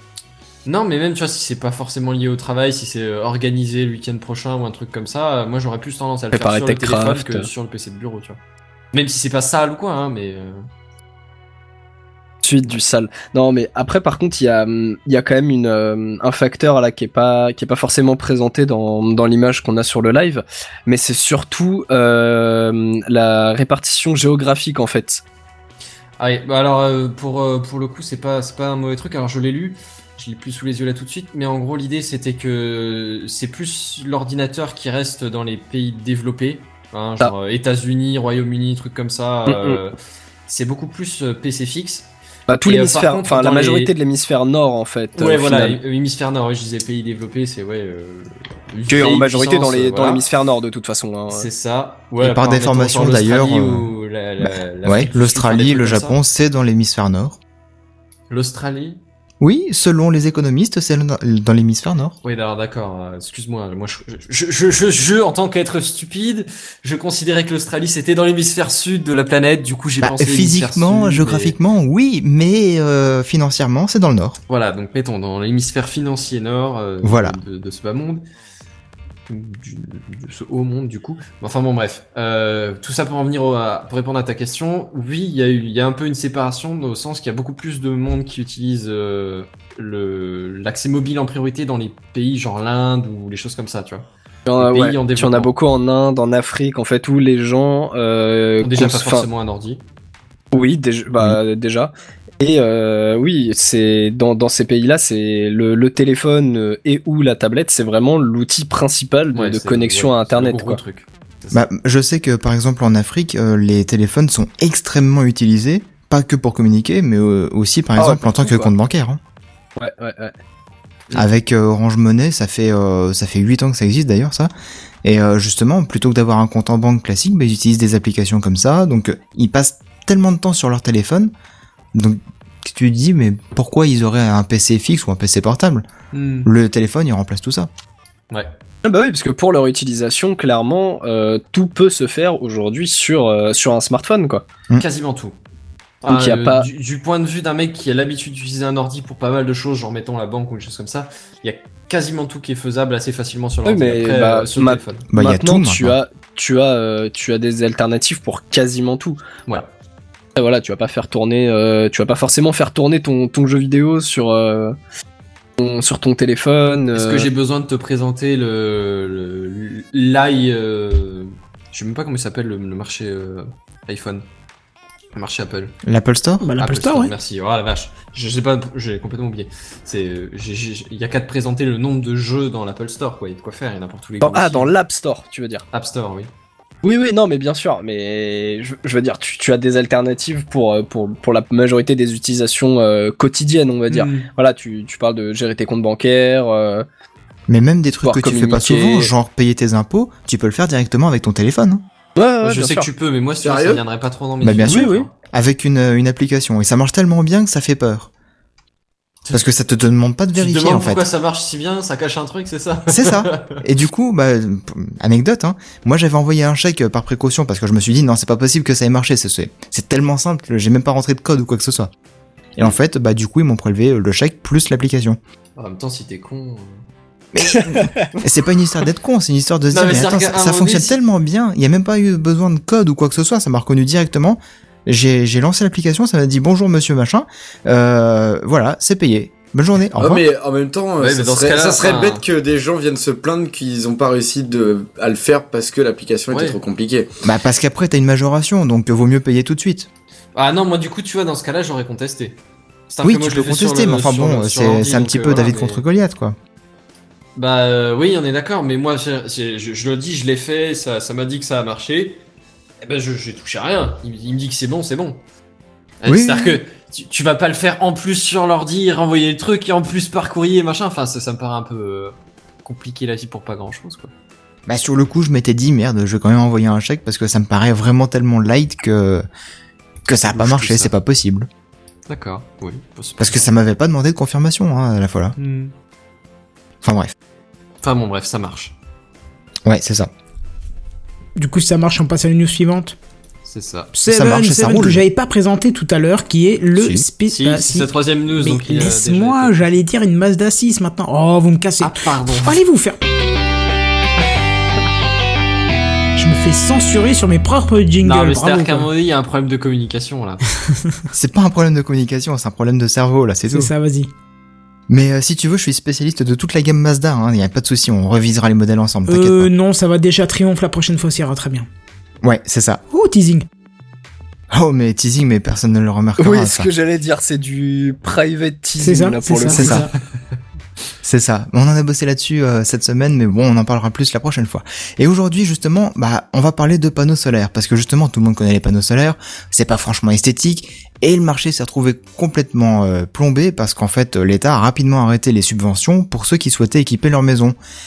Non, mais même, tu vois, si c'est pas forcément lié au travail, si c'est organisé le week-end prochain ou un truc comme ça, moi j'aurais plus tendance à le faire sur le téléphone que sur le PC de bureau, tu vois. Même si c'est pas sale ou quoi, hein, mais. Suite du sale. Non, mais après, par contre, il y a, y a quand même une, euh, un facteur là qui est pas, qui est pas forcément présenté dans, dans l'image qu'on a sur le live, mais c'est surtout euh, la répartition géographique en fait. Ah oui, bah alors euh, pour, pour le coup, c'est pas, pas un mauvais truc. Alors je l'ai lu, je l'ai plus sous les yeux là tout de suite, mais en gros, l'idée c'était que c'est plus l'ordinateur qui reste dans les pays développés, hein, genre États-Unis, Royaume-Uni, trucs comme ça. Mm, euh, C'est beaucoup plus PC fixe. Bah, tout euh, l'hémisphère, enfin la majorité les- de l'hémisphère nord en fait. Ouais, au voilà, final. euh, hémisphère nord, je disais pays développés, c'est ouais. Euh, Qui est en majorité dans les euh, l'hémisphère nord de toute façon. hein. C'est ça. Ouais, Et par déformation, d'ailleurs, l'Australie euh, ou la- la- Bah, ouais, l'Australie, le Japon, c'est dans l'hémisphère nord. L'Australie? Oui, selon les économistes, c'est dans l'hémisphère nord. Oui, d'accord, euh, excuse-moi, moi je, je, je, je, en tant qu'être stupide, je considérais que l'Australie c'était dans l'hémisphère sud de la planète, du coup j'ai Bah, pensé physiquement, géographiquement, oui, mais euh, financièrement, c'est dans le nord. Voilà, donc mettons dans l'hémisphère financier nord euh, Voilà. de, de ce bas monde, du, de ce haut monde du coup. Enfin bon bref, euh, tout ça pour en venir au- à- pour répondre à ta question, oui, il y a eu, il y a un peu une séparation au sens qu'il y a beaucoup plus de monde qui utilise euh, le l'accès mobile en priorité dans les pays genre l'Inde ou les choses comme ça, tu vois. Les pays ouais, en tu en as beaucoup en Inde, en Afrique, en fait, où les gens euh, Ont déjà pas forcément un ordi. Oui, déjà. Bah, déjà. Et euh, oui, c'est dans, dans ces pays-là, c'est le, le téléphone euh, et ou la tablette, c'est vraiment l'outil principal de, Ouais, de c'est- connexion ouais, à Internet. Quoi. truc. Bah, je sais que par exemple en Afrique, euh, les téléphones sont extrêmement utilisés, pas que pour communiquer, mais euh, aussi par Ah ouais, exemple en tant que quoi. compte bancaire. hein. Ouais, ouais, ouais. Avec euh, Orange Money, ça fait euh, ça fait 8 ans que ça existe d'ailleurs ça. Et euh, justement, plutôt que d'avoir un compte en banque classique, bah, ils utilisent des applications comme ça. Donc ils passent tellement de temps sur leur téléphone. Donc tu te dis mais pourquoi ils auraient un PC fixe ou un PC portable? Hmm. Le téléphone il remplace tout ça. Ouais. Ah bah oui, parce que pour leur utilisation, clairement, euh, tout peut se faire aujourd'hui sur, euh, sur un smartphone, quoi. Mm. Quasiment tout. Donc, il y a euh, pas- du, du point de vue d'un mec qui a l'habitude d'utiliser un ordi pour pas mal de choses, genre mettons la banque ou des choses comme ça, il y a quasiment tout qui est faisable assez facilement sur l'ordi. mais Après, bah, euh, sur le ma- téléphone. Bah il y a maintenant, tout tu maintenant. as, tu as, euh, tu as des alternatives pour quasiment tout. Ouais. Et voilà, tu vas pas faire tourner, euh, tu vas pas forcément faire tourner ton, ton jeu vidéo sur, euh, ton- sur ton téléphone. Est-ce euh, que j'ai besoin de te présenter le l'i euh, je sais même pas comment il s'appelle le, le marché euh, iPhone, le marché Apple. L'Apple Store Bah, l'Apple Apple Store, ouais. Merci. Oh la vache. Je sais pas, j'ai complètement oublié. C'est, euh, il y a qu'à te présenter le nombre de jeux dans l'Apple Store, quoi. Il y a de quoi faire. Il y en a pour tous les Dans- goûts ah, aussi. dans l'App Store, tu veux dire. App Store, oui. Oui, oui, non, mais bien sûr, mais je, je veux dire, tu, tu as des alternatives pour, euh, pour, pour la majorité des utilisations euh, quotidiennes, on va dire. Hmm. Voilà, tu, tu parles de gérer tes comptes bancaires. euh, Mais même des trucs que tu fais pas souvent, genre payer tes impôts, tu peux le faire directement avec ton téléphone. hein. Ouais, ouais, je sais sûr. que tu peux, mais moi, ça Sérieux? viendrait pas trop dans mes Bah, bien sûr. Oui, oui. avec une, une application. Et ça marche tellement bien que ça fait peur. Parce que ça te demande pas de Tu te vérifier en fait. pourquoi ça marche si bien, ça cache un truc, c'est ça? C'est ça. Et du coup, bah, anecdote, hein, moi j'avais envoyé un chèque par précaution parce que je me suis dit non, c'est pas possible que ça ait marché. C'est- tellement simple, j'ai même pas rentré de code ou quoi que ce soit. Et en fait, bah du coup, ils m'ont prélevé le chèque plus l'application. En même temps, si t'es con. euh, Et c'est pas une histoire d'être con, c'est une histoire de se Non, dire mais mais attends, ça, fonctionne si- tellement bien, il y a même pas eu besoin de code ou quoi que ce soit, ça m'a reconnu directement. J'ai j'ai lancé l'application, ça m'a dit bonjour monsieur machin, euh, voilà, c'est payé. Bonne journée. Au Ouais, revoir. mais en même temps, Ouais, ça, mais dans ce serait, ça bête que des gens viennent se plaindre qu'ils ont pas réussi de, à le faire parce que l'application Ouais. était trop compliquée. Bah parce qu'après t'as une majoration, donc euh, vaut mieux payer tout de suite. Ah non, moi, du coup, tu vois, dans ce cas-là, j'aurais contesté. Oui, tu je peux contester, le- mais enfin sur bon, c'est un petit euh, peu voilà, David mais- contre Goliath quoi. Bah euh, oui, on est d'accord, mais moi, je, je le dis, je l'ai fait, ça, ça m'a dit que ça a marché. Eh ben, je j'ai touché à rien. Il, il me dit que c'est bon, c'est bon. Euh, Oui. C'est-à-dire que tu, tu vas pas le faire en plus sur l'ordi, renvoyer le truc et en plus par courrier, machin. Enfin, ça, ça me paraît un peu euh, compliqué la vie pour pas grand-chose, quoi. Bah sur le coup je m'étais dit merde, je vais quand même envoyer un chèque parce que ça me paraît vraiment tellement light que que ça a pas Je marché, c'est pas possible. D'accord, oui. Parce que ça m'avait pas demandé de confirmation hein, à la fois là. Hmm. Enfin bref. Enfin bon, bref, ça marche. Ouais, c'est ça. Du coup, si ça marche, on passe à la news suivante. C'est ça. Seven, marche et ça roule. que j'avais pas présenté tout à l'heure, qui est le Si. Si, ah, c'est sa troisième news, Mais donc il a déjà laisse-moi, été- j'allais dire une Mazda 6 maintenant. Oh, vous me cassez. Ah, pardon. Allez vous faire. Je me fait censurer sur mes propres jingles. Non, mais c'est-à-dire qu'à un quoi. moment donné, il y a un problème de communication là. C'est pas un problème de communication, c'est un problème de cerveau, là, c'est C'est tout. ça, vas-y. Mais euh, si tu veux, je suis spécialiste de toute la gamme Mazda, hein, y a pas de souci, on revisera les modèles ensemble, t'inquiète Euh, non, ça va déjà triomphe la prochaine fois, ça ira très bien. Ouais, c'est ça. Oh, teasing. Oh, mais teasing, mais personne ne le remarquera, Oui, ce ça. que j'allais dire, c'est du private teasing ça, là c'est pour le. C'est ça. C'est ça. On en a bossé là-dessus euh, cette semaine, mais bon, on en parlera plus la prochaine fois. Et aujourd'hui, justement, bah, on va parler de panneaux solaires, parce que justement, tout le monde connaît les panneaux solaires. C'est pas franchement esthétique, et le marché s'est retrouvé complètement euh, plombé parce qu'en fait, l'État a rapidement arrêté les subventions pour ceux qui souhaitaient équiper leur maison,